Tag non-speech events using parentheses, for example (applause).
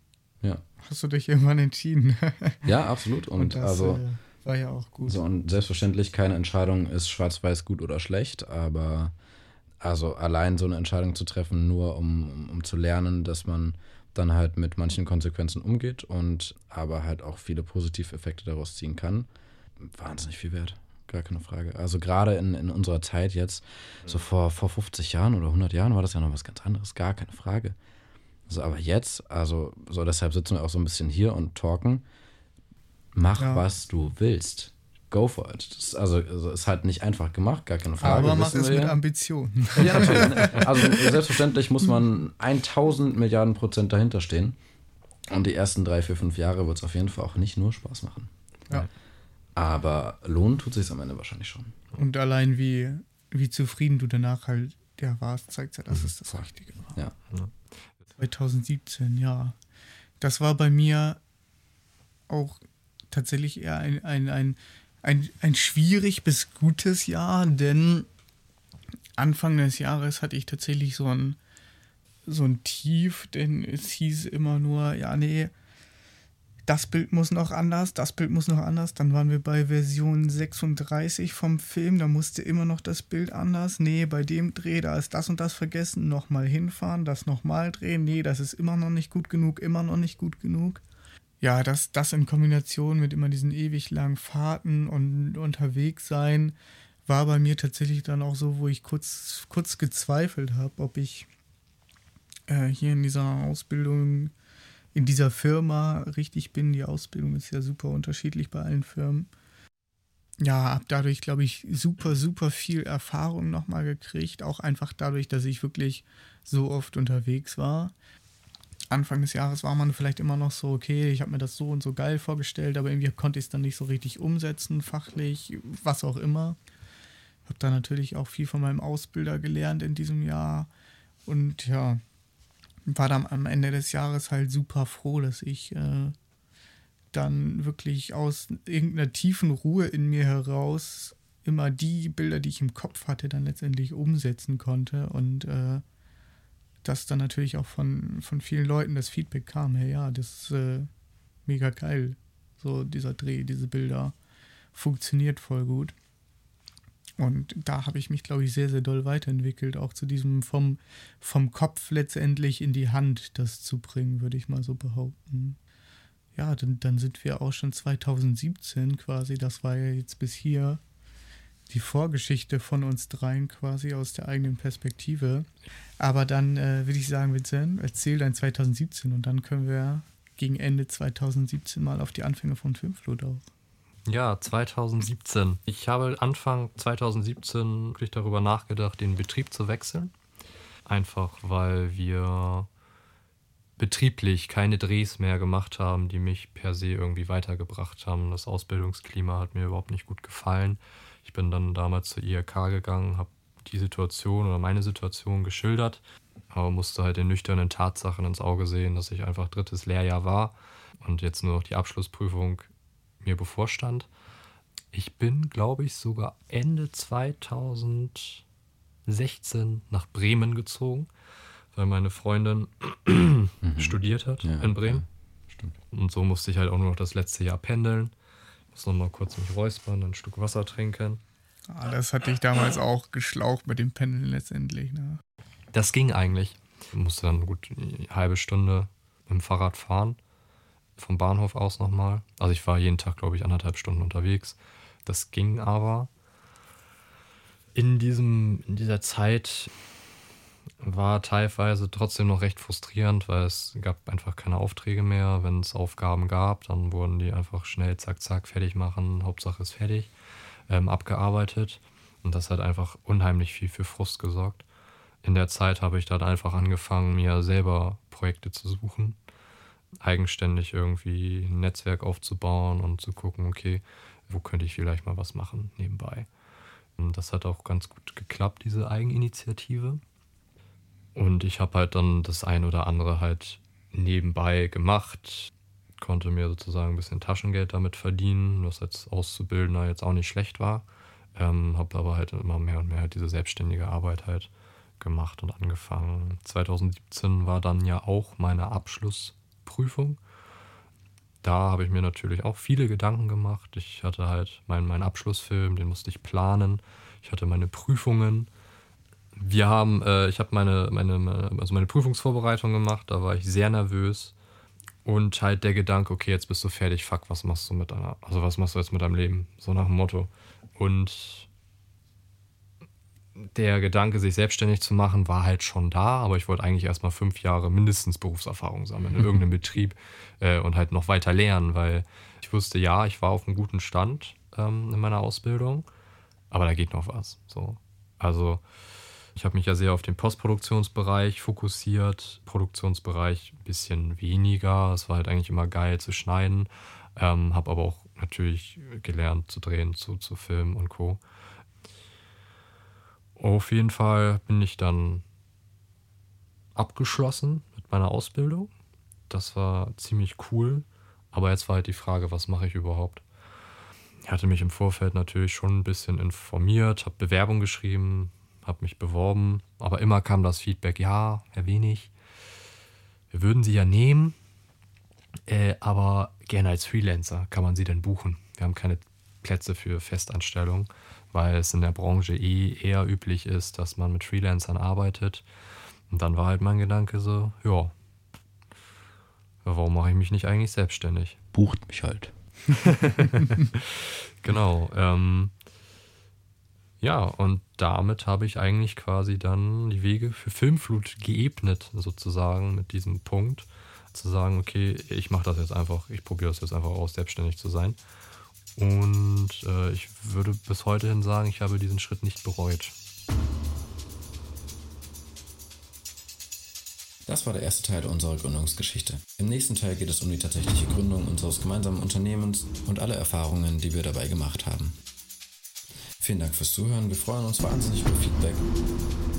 ja. Hast du dich irgendwann entschieden? ja, absolut. (laughs) Und, und das, also äh, war ja auch gut. So, und selbstverständlich keine Entscheidung ist schwarz-weiß gut oder schlecht, aber also allein so eine Entscheidung zu treffen, nur um, um, um zu lernen, dass man dann halt mit manchen Konsequenzen umgeht und aber halt auch viele positive Effekte daraus ziehen kann, wahnsinnig viel wert. Gar keine Frage. Also gerade in, in unserer Zeit jetzt, so vor, vor 50 Jahren oder 100 Jahren war das ja noch was ganz anderes, gar keine Frage. So, aber jetzt, also so deshalb sitzen wir auch so ein bisschen hier und talken. Mach, ja. was du willst. Go for it. Das, also, also ist halt nicht einfach gemacht, gar keine Frage. Aber mach es mit Ambition. (laughs) Ja, natürlich. Also selbstverständlich muss man 1000 Milliarden Prozent dahinter stehen. Und die ersten drei, vier, fünf Jahre wird es auf jeden Fall auch nicht nur Spaß machen. Ja. Aber lohnen tut sich am Ende wahrscheinlich schon. Und allein wie, wie zufrieden du danach halt ja, warst, zeigt ja, dass mhm. es das Richtige war. Ja. Ja. 2017, ja. Das war bei mir auch tatsächlich eher ein, ein, ein, ein, ein schwierig bis gutes Jahr, denn Anfang des Jahres hatte ich tatsächlich so ein, so ein Tief, denn es hieß immer nur, ja, nee, das Bild muss noch anders, das Bild muss noch anders. Dann waren wir bei Version 36 vom Film, da musste immer noch das Bild anders. Nee, bei dem Dreh, da ist das und das vergessen, nochmal hinfahren, das nochmal drehen. Nee, das ist immer noch nicht gut genug, immer noch nicht gut genug. Ja, das, das in Kombination mit immer diesen ewig langen Fahrten und unterwegs sein, war bei mir tatsächlich dann auch so, wo ich kurz, kurz gezweifelt habe, ob ich äh, hier in dieser Ausbildung, in dieser Firma richtig bin. Die Ausbildung ist ja super unterschiedlich bei allen Firmen. Ja, habe dadurch, glaube ich, super, super viel Erfahrung nochmal gekriegt. Auch einfach dadurch, dass ich wirklich so oft unterwegs war. Anfang des Jahres war man vielleicht immer noch so, okay, ich habe mir das so und so geil vorgestellt, aber irgendwie konnte ich es dann nicht so richtig umsetzen, fachlich, was auch immer. Habe da natürlich auch viel von meinem Ausbilder gelernt in diesem Jahr und ja, war dann am Ende des Jahres halt super froh, dass ich äh, dann wirklich aus irgendeiner tiefen Ruhe in mir heraus immer die Bilder, die ich im Kopf hatte, dann letztendlich umsetzen konnte und äh, dass dann natürlich auch von, von vielen Leuten das Feedback kam, hey ja, das ist äh, mega geil. So dieser Dreh, diese Bilder funktioniert voll gut. Und da habe ich mich, glaube ich, sehr, sehr doll weiterentwickelt, auch zu diesem vom, vom Kopf letztendlich in die Hand das zu bringen, würde ich mal so behaupten. Ja, dann, dann sind wir auch schon 2017 quasi, das war ja jetzt bis hier die Vorgeschichte von uns dreien quasi aus der eigenen Perspektive. Aber dann äh, würde ich sagen, Vincent, erzähl dein 2017 und dann können wir gegen Ende 2017 mal auf die Anfänge von Filmflut auch. Ja, 2017. Ich habe Anfang 2017 wirklich darüber nachgedacht, den Betrieb zu wechseln. Einfach weil wir betrieblich keine Drehs mehr gemacht haben, die mich per se irgendwie weitergebracht haben. Das Ausbildungsklima hat mir überhaupt nicht gut gefallen. Ich bin dann damals zur IRK gegangen, habe die Situation oder meine Situation geschildert, aber musste halt den nüchternen Tatsachen ins Auge sehen, dass ich einfach drittes Lehrjahr war und jetzt nur noch die Abschlussprüfung mir bevorstand. Ich bin, glaube ich, sogar Ende 2016 nach Bremen gezogen, weil meine Freundin mhm. studiert hat ja, in Bremen. Ja, und so musste ich halt auch nur noch das letzte Jahr pendeln muss noch mal kurz mich räuspern, ein Stück Wasser trinken. Ah, das hatte ich damals auch geschlaucht mit dem Pendeln letztendlich. Ne? Das ging eigentlich. Ich musste dann gut eine halbe Stunde mit dem Fahrrad fahren. Vom Bahnhof aus nochmal. Also ich war jeden Tag, glaube ich, anderthalb Stunden unterwegs. Das ging aber. In, diesem, in dieser Zeit war teilweise trotzdem noch recht frustrierend, weil es gab einfach keine Aufträge mehr. Wenn es Aufgaben gab, dann wurden die einfach schnell zack, zack, fertig machen. Hauptsache ist fertig, ähm, abgearbeitet. Und das hat einfach unheimlich viel für Frust gesorgt. In der Zeit habe ich dann einfach angefangen, mir selber Projekte zu suchen, eigenständig irgendwie ein Netzwerk aufzubauen und zu gucken, okay, wo könnte ich vielleicht mal was machen nebenbei. Und das hat auch ganz gut geklappt, diese Eigeninitiative. Und ich habe halt dann das ein oder andere halt nebenbei gemacht, konnte mir sozusagen ein bisschen Taschengeld damit verdienen, was als Auszubildender jetzt auch nicht schlecht war. Ähm, habe aber halt immer mehr und mehr halt diese selbstständige Arbeit halt gemacht und angefangen. 2017 war dann ja auch meine Abschlussprüfung. Da habe ich mir natürlich auch viele Gedanken gemacht. Ich hatte halt meinen, meinen Abschlussfilm, den musste ich planen. Ich hatte meine Prüfungen wir haben, äh, ich habe meine, meine, also meine Prüfungsvorbereitung gemacht, da war ich sehr nervös. Und halt der Gedanke, okay, jetzt bist du fertig, fuck, was machst du mit deiner, also was machst du jetzt mit deinem Leben? So nach dem Motto. Und der Gedanke, sich selbstständig zu machen, war halt schon da, aber ich wollte eigentlich erstmal fünf Jahre mindestens Berufserfahrung sammeln in irgendeinem Betrieb äh, und halt noch weiter lernen, weil ich wusste, ja, ich war auf einem guten Stand ähm, in meiner Ausbildung, aber da geht noch was. So. Also ich habe mich ja sehr auf den Postproduktionsbereich fokussiert, Produktionsbereich ein bisschen weniger. Es war halt eigentlich immer geil zu schneiden, ähm, habe aber auch natürlich gelernt zu drehen, zu, zu filmen und co. Auf jeden Fall bin ich dann abgeschlossen mit meiner Ausbildung. Das war ziemlich cool. Aber jetzt war halt die Frage, was mache ich überhaupt? Ich hatte mich im Vorfeld natürlich schon ein bisschen informiert, habe Bewerbung geschrieben, habe mich beworben, aber immer kam das Feedback, ja, Herr Wenig, wir würden Sie ja nehmen, äh, aber gerne als Freelancer kann man Sie denn buchen. Wir haben keine Plätze für Festanstellung, weil es in der Branche eh eher üblich ist, dass man mit Freelancern arbeitet. Und dann war halt mein Gedanke so, ja, warum mache ich mich nicht eigentlich selbstständig? Bucht mich halt. (laughs) genau. Ähm, Ja, und damit habe ich eigentlich quasi dann die Wege für Filmflut geebnet, sozusagen, mit diesem Punkt. Zu sagen, okay, ich mache das jetzt einfach, ich probiere das jetzt einfach aus, selbstständig zu sein. Und äh, ich würde bis heute hin sagen, ich habe diesen Schritt nicht bereut. Das war der erste Teil unserer Gründungsgeschichte. Im nächsten Teil geht es um die tatsächliche Gründung unseres gemeinsamen Unternehmens und alle Erfahrungen, die wir dabei gemacht haben. Vielen Dank fürs Zuhören. Wir freuen uns wahnsinnig über Feedback